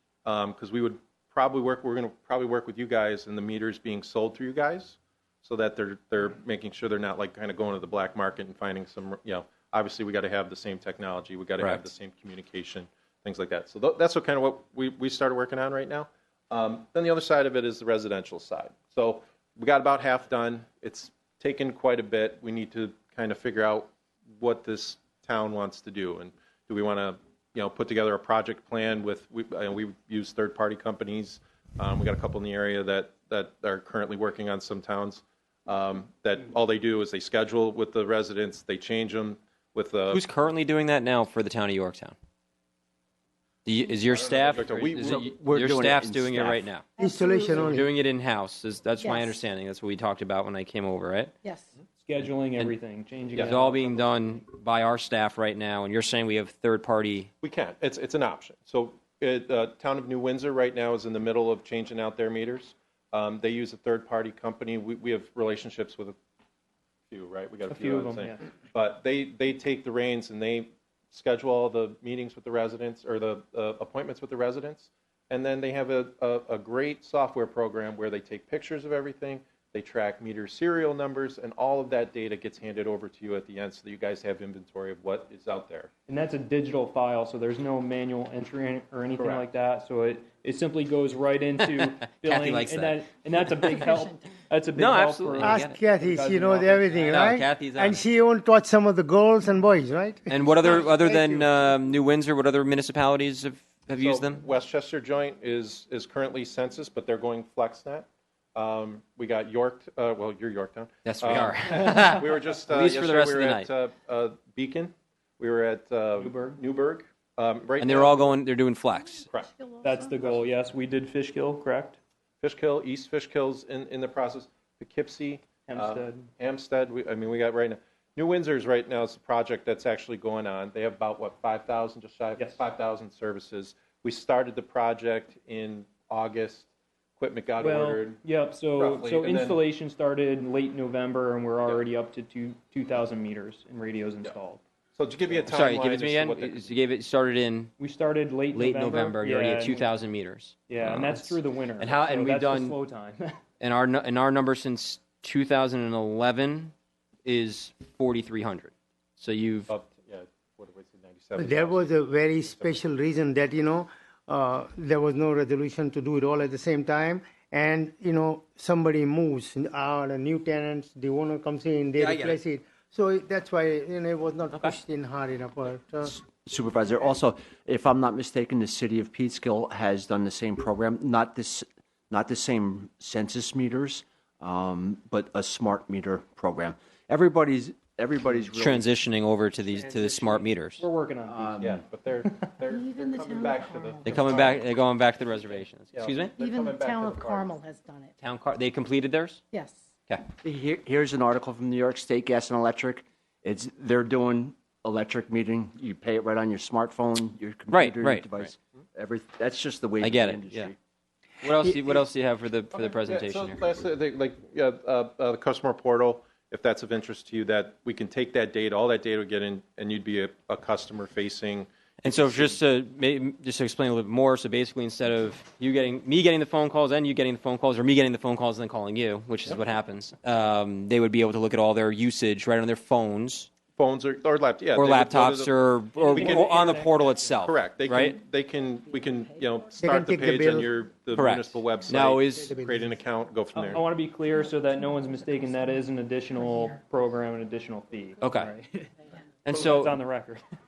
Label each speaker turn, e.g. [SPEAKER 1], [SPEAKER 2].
[SPEAKER 1] because we would probably work, we're going to probably work with you guys and the meters being sold through you guys so that they're, they're making sure they're not like kind of going to the black market and finding some, you know, obviously we got to have the same technology, we got to have
[SPEAKER 2] Correct.
[SPEAKER 1] the same communication, things like that. So th- that's what kind of what we, we started working on right now. Um, then the other side of it is the residential side. So we got about half done. It's taken quite a bit. We need to kind of figure out what this town wants to do and do we want to you know put together a project plan with we uh, we use third party companies. Um, we got a couple in the area that that are currently working on some towns um, that all they do is they schedule with the residents, they change them with the
[SPEAKER 2] Who's currently doing that now for the town of Yorktown? Do
[SPEAKER 1] Hmm.
[SPEAKER 2] you- Is your staff,
[SPEAKER 1] Victor. We-
[SPEAKER 2] is
[SPEAKER 1] we-
[SPEAKER 2] it-
[SPEAKER 3] We're
[SPEAKER 2] your
[SPEAKER 3] doing it
[SPEAKER 2] staff's
[SPEAKER 3] in
[SPEAKER 2] doing it
[SPEAKER 3] staff.
[SPEAKER 2] right now?
[SPEAKER 3] Installation
[SPEAKER 4] Absolutely.
[SPEAKER 3] only.
[SPEAKER 2] Doing it in-house, is, that's my
[SPEAKER 4] Yes.
[SPEAKER 2] understanding, that's what we talked about when I came over, right?
[SPEAKER 4] Yes.
[SPEAKER 1] Hmm?
[SPEAKER 5] scheduling everything, changing
[SPEAKER 2] It's
[SPEAKER 5] it.
[SPEAKER 2] all being done by our staff right now, and you're saying we have third-party,
[SPEAKER 1] We can. It's, it's an option. So it, uh, town of New Windsor right now is in the middle of changing out their meters. Um, they use a third-party company. We, we have relationships with a few, right? We got a
[SPEAKER 5] A
[SPEAKER 1] few.
[SPEAKER 5] few
[SPEAKER 1] I
[SPEAKER 5] of
[SPEAKER 1] would
[SPEAKER 5] 'em,
[SPEAKER 1] say. But they, they take the reins and they schedule all the meetings with the residents or the uh, appointments with the residents. And then they have a, a, a great software program where they take pictures of everything. They track meter serial numbers and all of that data gets handed over to you at the end so that you guys have inventory of what is out there.
[SPEAKER 5] And that's a digital file, so there's no manual entry or anything
[SPEAKER 1] Correct.
[SPEAKER 5] like that. So it, it simply goes right into billing.
[SPEAKER 2] likes
[SPEAKER 5] and
[SPEAKER 2] that.
[SPEAKER 5] and that's a big help. That's a big
[SPEAKER 2] No,
[SPEAKER 5] help
[SPEAKER 2] absolutely.
[SPEAKER 5] for
[SPEAKER 2] I
[SPEAKER 3] Ask
[SPEAKER 2] get it.
[SPEAKER 3] Kathy,
[SPEAKER 5] Because
[SPEAKER 3] she
[SPEAKER 5] you
[SPEAKER 3] knows
[SPEAKER 5] know-
[SPEAKER 3] everything,
[SPEAKER 2] No,
[SPEAKER 3] right?
[SPEAKER 2] Kathy's on
[SPEAKER 3] And
[SPEAKER 2] it.
[SPEAKER 3] she won't touch some of the girls and boys, right?
[SPEAKER 2] and what other, other
[SPEAKER 3] Thank
[SPEAKER 2] than
[SPEAKER 3] you.
[SPEAKER 2] um, New Windsor, what other municipalities have, have used
[SPEAKER 1] So
[SPEAKER 2] them?
[SPEAKER 1] Westchester Joint is, is currently census, but they're going FlexNet. Um, we got York, uh, well, you're Yorktown.
[SPEAKER 2] Yes, we
[SPEAKER 1] Um,
[SPEAKER 2] are.
[SPEAKER 1] We were just, uh,
[SPEAKER 2] At least for the
[SPEAKER 1] yesterday
[SPEAKER 2] rest
[SPEAKER 1] we were
[SPEAKER 2] of the
[SPEAKER 1] at, uh, uh, Beacon. We were at, uh,
[SPEAKER 5] Newburgh.
[SPEAKER 1] Newburgh. Um, right
[SPEAKER 2] And they're
[SPEAKER 1] now-
[SPEAKER 2] all going, they're doing flex.
[SPEAKER 1] Correct.
[SPEAKER 5] That's the goal. Yes, we did Fishkill, correct?
[SPEAKER 1] Fishkill, East Fishkill's in, in the process, Poughkeepsie. um,
[SPEAKER 5] Hempstead.
[SPEAKER 1] Hempstead, we, I mean, we got right now, New Windsor's right now is the project that's actually going on. They have about, what, 5,000, just shy of
[SPEAKER 5] Yes.
[SPEAKER 1] 5,000 services. We started the project in August. Equipment got
[SPEAKER 5] Well,
[SPEAKER 1] ordered.
[SPEAKER 5] yep. So
[SPEAKER 1] roughly,
[SPEAKER 5] so
[SPEAKER 1] and then-
[SPEAKER 5] installation started in late November, and we're already up to two two thousand meters in radios installed.
[SPEAKER 1] So to give you a timeline.
[SPEAKER 2] Sorry, give it to me
[SPEAKER 1] as what
[SPEAKER 2] again,
[SPEAKER 1] the-
[SPEAKER 2] you gave it, started in
[SPEAKER 5] We started late
[SPEAKER 2] late November,
[SPEAKER 5] November.
[SPEAKER 2] and you're already at
[SPEAKER 5] and-
[SPEAKER 2] 2,000 meters.
[SPEAKER 5] Yeah, and
[SPEAKER 2] Uh,
[SPEAKER 5] that's through the winter.
[SPEAKER 2] and how-
[SPEAKER 5] so
[SPEAKER 2] and we've
[SPEAKER 5] that's the
[SPEAKER 2] done-
[SPEAKER 5] slow time.
[SPEAKER 2] and our nu- and our number since 2011 is 4300 so you've
[SPEAKER 1] Up, yeah, what did we say, 97?
[SPEAKER 3] There was a very special reason that, you know, uh, there was no resolution to do it all at the same time. And, you know, somebody moves out, a new tenant, the owner comes in, they
[SPEAKER 2] Yeah, I get
[SPEAKER 3] replace it. So it- that's why, you know, it was not pushed in hard enough. But, uh,
[SPEAKER 6] Supervisor, also, if I'm not mistaken, the city of Peekskill has done the same program, not this, not the same census meters, um, but a smart meter program. Everybody's, everybody's really
[SPEAKER 2] transitioning over to these to the smart meters
[SPEAKER 5] we're working on. these.
[SPEAKER 1] Yeah, but they're, they're they're
[SPEAKER 4] Even the
[SPEAKER 1] coming
[SPEAKER 4] town
[SPEAKER 1] back to
[SPEAKER 4] hall.
[SPEAKER 1] the.
[SPEAKER 2] they're coming back they're going back to the reservations
[SPEAKER 1] Yeah.
[SPEAKER 2] excuse me
[SPEAKER 1] They're
[SPEAKER 4] Even the
[SPEAKER 1] coming back
[SPEAKER 4] town
[SPEAKER 1] to
[SPEAKER 4] of
[SPEAKER 1] the parks.
[SPEAKER 4] Carmel has done it.
[SPEAKER 2] town car they completed theirs
[SPEAKER 4] Yes.
[SPEAKER 2] okay
[SPEAKER 6] Here, here's an article from New York State Gas and Electric. It's they're doing electric metering. You pay it right on your smartphone, your computer,
[SPEAKER 2] Right,
[SPEAKER 6] your
[SPEAKER 2] right,
[SPEAKER 6] device. Every that's just the way
[SPEAKER 2] i
[SPEAKER 6] of
[SPEAKER 2] get
[SPEAKER 6] the
[SPEAKER 2] it
[SPEAKER 6] industry.
[SPEAKER 2] yeah what else do you, what else do you have for the for the presentation
[SPEAKER 1] Yeah,
[SPEAKER 2] here?
[SPEAKER 1] so last, uh, thing, like, yeah, uh, uh, the customer portal, if that's of interest to you, that we can take that data, all that data would get in, and you'd be a, a customer facing.
[SPEAKER 2] And so, just to ma- just to explain a little bit more, so basically, instead of you getting me getting the phone calls and you getting the phone calls, or me getting the phone calls and then calling you, which is what happens, um, they would be able to look at all their usage right on their phones
[SPEAKER 1] Phones or, or laptops, yeah.
[SPEAKER 2] or
[SPEAKER 1] they would go to
[SPEAKER 2] laptops
[SPEAKER 1] the-
[SPEAKER 2] or, or,
[SPEAKER 1] We can-
[SPEAKER 2] or on the portal itself.
[SPEAKER 1] Correct, they
[SPEAKER 2] right?
[SPEAKER 1] can, they can, we can, you know, start the
[SPEAKER 3] take the
[SPEAKER 1] page on
[SPEAKER 3] bill.
[SPEAKER 1] your, the
[SPEAKER 2] Correct.
[SPEAKER 1] municipal website.
[SPEAKER 2] Now is-
[SPEAKER 1] Create an account, go from
[SPEAKER 5] I
[SPEAKER 1] there.
[SPEAKER 5] want to be clear so that no one's mistaken, that is an additional program, an additional fee.
[SPEAKER 2] Okay.
[SPEAKER 5] Right.
[SPEAKER 2] and
[SPEAKER 5] It's on
[SPEAKER 2] so,
[SPEAKER 5] the record.